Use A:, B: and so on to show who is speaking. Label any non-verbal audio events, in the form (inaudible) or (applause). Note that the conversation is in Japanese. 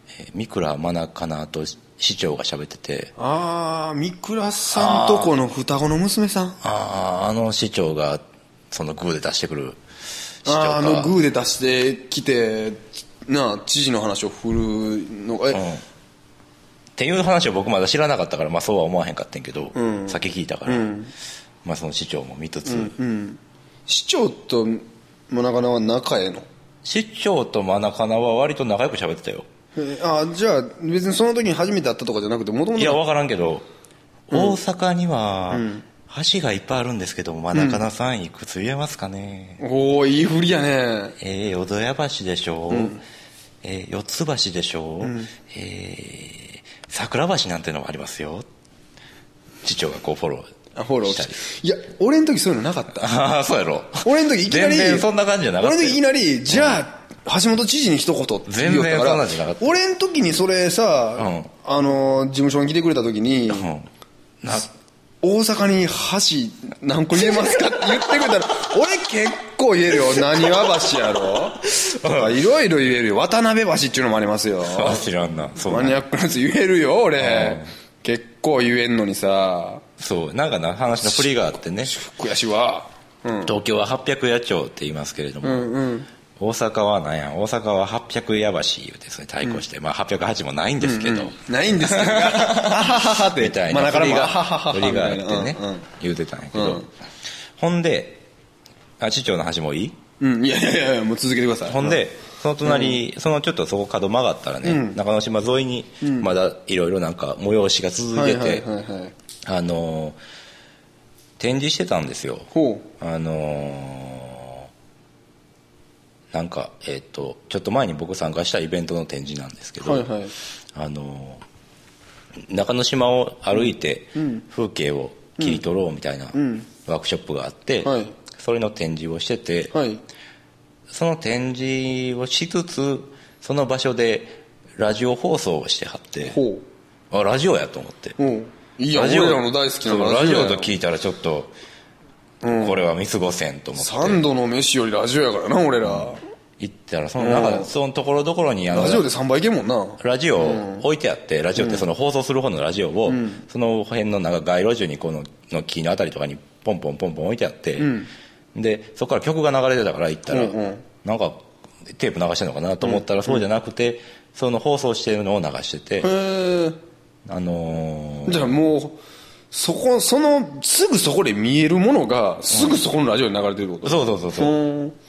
A: えー三倉真奈かなと市長が喋ってて。
B: ああ三倉さんとこの双子の娘さん
A: あああの市長がそのグーで出してくる市長
B: あ
A: が
B: あのグーで出してきてなあ知事の話を振るのが
A: うんっ
B: え
A: ていう話を僕まだ知らなかったから、まあ、そうは思わへんかったんやけど、
B: うん
A: 先聞いたから、
B: うん
A: まあ、その市長も見つつ、
B: うん、市長ともなかなか仲ええの
A: 市長とマナカナは割と仲良く喋ってたよ
B: えああじゃあ別にその時に初めて会ったとかじゃなくてもとも
A: いや
B: と
A: 分からんけど、大阪には橋がいっぱいあるんですけどマナカナさんいくつ言えますかね、
B: おおいい振りやね
A: えー、淀屋橋でしょう、えー四つ橋でしょう、えー桜橋なんてのもありますよ市長がこうフォロー
B: あフォロー
A: したり
B: していや俺の時そういうのなかっ
A: (laughs)
B: た
A: ああそうやろ
B: 俺の時いきなり
A: 全然そんな感じじゃなかった
B: 俺の
A: よ
B: 時いきなりじゃあ、橋本知事に一言って言おった
A: 全然
B: か
A: そんな
B: ら
A: んじゃなかった
B: 俺の時にそれさ、
A: うん
B: あの事務所に来てくれた時に、
A: うんな
B: 大阪に橋何個言えますかって (laughs) 言ってくれたら俺結構言えるよ何わ橋やろとかいろいろ言えるよ渡辺橋っていうのもありますよ
A: あ知らんなそう
B: マ
A: な
B: ニアックなやつ言えるよ俺
A: うん
B: 結構言えんのにさ
A: そうなんかな話の振りがあってね
B: 悔しいわうん
A: 東京は八百屋町って言いますけれども、
B: うん
A: 大阪はなんや大阪は八百屋橋言うてそれ対抗して、まあ808もないんですけど、
B: ない
A: (laughs)
B: んですけどあはははって
A: みたい
B: ま
A: な
B: あだから
A: 振り
B: まあ
A: が
B: あははは
A: 振りがあってね
B: うんうん
A: 言うてたんやけ
B: う
A: ど
B: ん
A: ほんであ市長の橋もいい
B: うん、いやいやいや、もう続けてください。
A: ほんでその隣そのちょっとそこ角曲がったらね中之島沿いにまだいろいろなんか催しが
B: うん、
A: 続
B: はいい
A: て
B: はい
A: て
B: はいはい。
A: あのー展示してたんですよ
B: ほ
A: あのーなんかえっとちょっと前に僕参加したイベントの展示なんですけ
B: う。はい
A: ど
B: はい。
A: あの中之島を歩いて風景を切り取ろうみたいなワークショップがあって、
B: はい
A: それの展示をしてて、
B: はい。
A: その展示をしつつその場所でラジオ放送をしてはって
B: ほ
A: あラジオやと思って
B: う。ほう。いや、俺らの大好きな
A: そうラジオと
B: き。
A: 聞いたらちょっと、これは見過ごせんと思って
B: サンドの飯よりラジオやからな、俺ら。
A: 行ったらその中
B: う
A: で
B: ん
A: そのところどころにあの
B: ラジオで3倍いけんもんな。
A: ラジオを置いてあって、ラジオってその放送する方のラジオを、その辺のなんか街路樹にこのの木のあたりとかにポンポンポンポン置いてあって、でそこから曲が流れてたから行ったら、
B: うんうん
A: なんかテープ流してるのかなと思ったらそうじゃなくて、その放送してるのを流してて、
B: へえ。
A: あのー
B: じゃあもう、そこ、その、すぐそこで見えるものが、すぐそこのラジオに流れてるってこと
A: そうそうそうそう
B: うん。